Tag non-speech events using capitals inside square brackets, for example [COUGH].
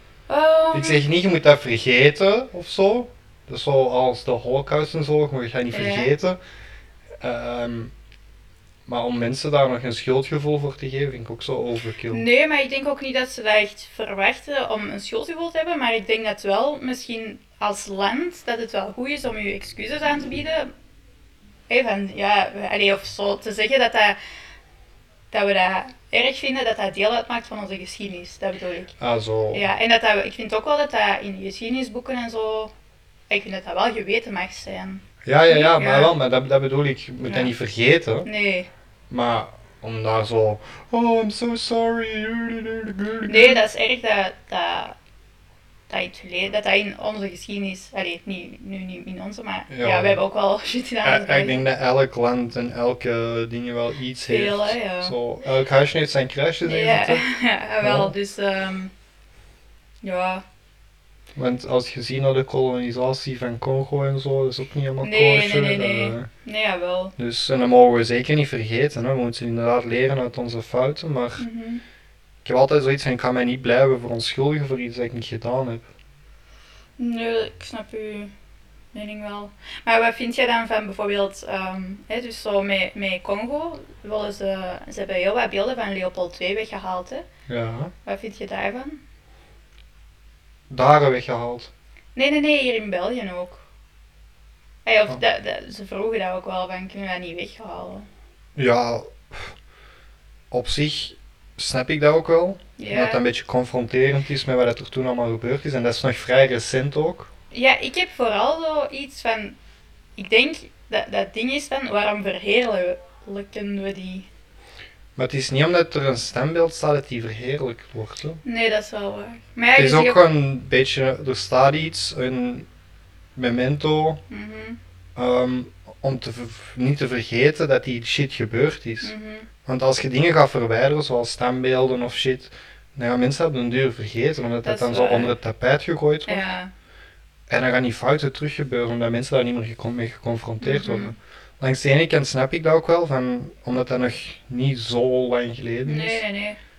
Ehm, Ik zeg niet, je moet dat vergeten of zo. Dus zo als de holocaust en zo, je moet dat niet Ja. vergeten. Ehm, maar om mensen daar nog een schuldgevoel voor te geven, vind ik ook zo overkill. Nee, maar ik denk ook niet dat ze dat echt verwachten om een schuldgevoel te hebben. Maar ik denk dat wel, misschien als land, dat het wel goed is om je excuses aan te bieden. Even, ja, we- allee, of zo te zeggen dat, dat, dat we dat erg vinden, dat dat deel uitmaakt van onze geschiedenis. Dat bedoel ik. Ah, zo. Ja, en dat, dat ik vind ook wel dat dat in de geschiedenisboeken en zo, ik vind dat dat wel geweten mag zijn. Ja, ja, ja, maar Ja. wel, maar dat, dat bedoel ik. Je moet Ja. dat niet vergeten. Nee, Maar om daar zo... Oh, I'm so sorry. nee dat is erg dat dat, dat, in het verleden- dat, dat in onze geschiedenis, allee, niet, nu niet in onze, maar ja, Ja. we hebben ook wel [LAUGHS] shit gedaan. als Ja, ik België. denk dat elk land en elke ding wel iets Veel, heeft. hè, ja. Zo, elk huisje heeft zijn crashes Ja, en [LAUGHS] ja, wel, Ja. dus ehm, ja, Want als je ziet naar de kolonisatie van Congo en zo, dat is ook niet helemaal Nee, kosher. nee, nee, nee. eh, nee, jawel. dus en dat mogen we zeker niet vergeten. Hè. We moeten inderdaad leren uit onze fouten. Maar Mhm. ik heb altijd zoiets van, ik kan mij niet blijven verontschuldigen voor iets dat ik niet gedaan heb. Nee, ik snap uw mening wel. Maar wat vind jij dan van bijvoorbeeld, ehm, hè, dus zo met, met Congo, willen ze, ze hebben heel wat beelden van Leopold II weggehaald. Hè? Ja. Wat vind je daarvan? Daar weggehaald. Nee, nee, nee, hier in België ook. Hey, of Oh. dat- dat- ze vroegen daar ook wel van, kunnen we dat niet weghalen? Ja, op zich snap ik dat ook wel. Omdat Ja. dat een beetje confronterend is met wat er toen allemaal gebeurd is. En dat is nog vrij recent ook. ja, ik heb vooral zo iets van, ik denk dat dat ding is van, waarom verheerlijken we die? Maar het is niet omdat er een standbeeld staat dat die verheerlijk wordt. Hè. Nee, dat is wel waar. Maar ja, Het je is ziet ook gewoon een beetje, er staat iets, een memento, Mhm, ehm, om te ver- niet te vergeten dat die shit gebeurd is. mhm. Want als je dingen gaat verwijderen, zoals standbeelden of shit, dan gaan mensen dat op den duur vergeten, Dat omdat dat, is dan zo waar. onder het tapijt gegooid wordt. Ja. En dan gaan die fouten terug gebeuren, omdat mensen daar niet meer gecon- mee geconfronteerd Mhm. worden. Langs de ene kant snap ik dat ook wel, van, omdat dat nog niet zo lang geleden is. Nee, nee, nee.